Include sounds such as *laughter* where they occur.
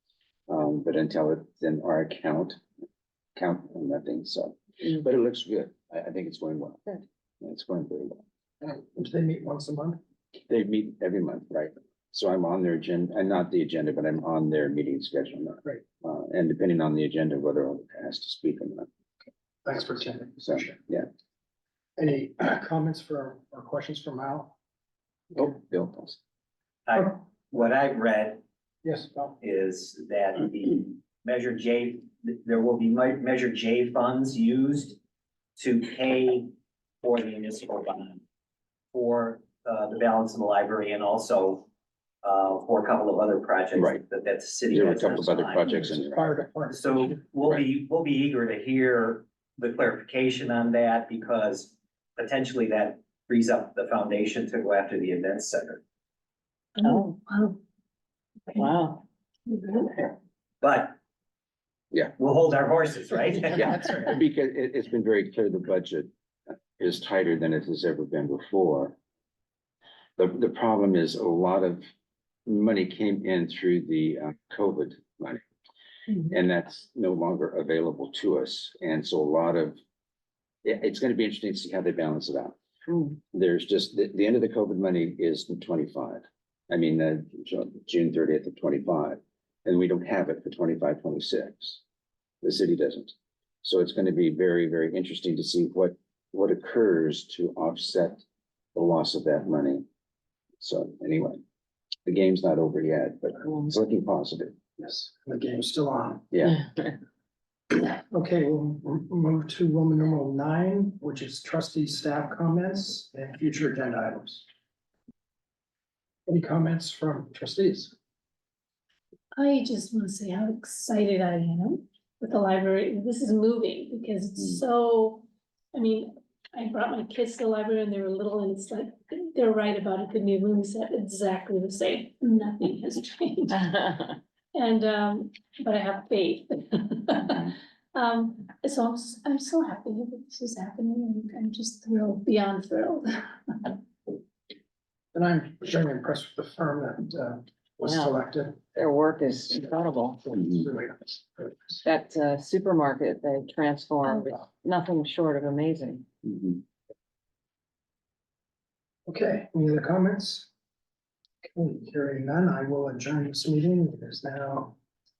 Um, but until it's in our account, count on nothing, so, but it looks good. I, I think it's going well. Good. Yeah, It's going very well. Uh, Do they meet once a month? They meet every month, right? So I'm on their agenda, and not the agenda, but I'm on their meeting schedule now. Right. Uh, and depending on the agenda, whether I'll ask to speak or not, Thanks for attending. so, yeah. Any *clears throat* comments for, or questions for Mal? Oh, Bill. Paulson. I, what I've read Yes, Mal? is that the Measure J, th- there will be mi- Measure J funds used to pay for the municipal bond for, uh, the balance of the library and also, uh, for a couple of other projects Right. that, that the city There were a has. couple of other projects in there. Fire department. So we'll be, we'll be eager to hear the clarification on that because potentially that frees up the foundation to go after the events center. Oh, wow. Wow. But. Yeah. We'll hold our horses, right? *laughs* Yeah. Because it, it's been very clear the budget is tighter than it has ever been before. The, the problem is a lot of money came in through the uh, COVID money. Mhm. And that's no longer available to us. And so a lot of, yeah, it's gonna be interesting to see how they balance it out. Mm. There's just, the, the end of the COVID money is in twenty-five. I mean, uh, Ju- June thirtieth of twenty-five, and we don't have it for 25, 26. The city doesn't. So it's gonna be very, very interesting to see what, what occurs to offset the loss of that money. So anyway, the game's not over yet, but it's looking positive. Yes. The game's still on. Yeah, *laughs* Okay, we'll m- move to Roman numeral nine, which is trustee staff comments and future agenda items. Any comments from trustees? I just want to say how excited I am with the library. This is moving because Mm. it's so, I mean, I brought my kids to the library and they were little and it's like, they're right about it. The new room is exactly the same. Nothing *laughs* has changed. And, um, but I have *laughs* faith. Um, so I'm, s- I'm so happy that this is happening and I'm just thrilled, beyond thrilled. And I'm very impressed with the firm that uh, was Yeah. selected. Their work is incredible. It's really nice. That uh, supermarket they transformed, Oh. nothing short of amazing. Mhm. Okay, any other comments? Okay, Hearing none, I will adjourn this meeting. It is now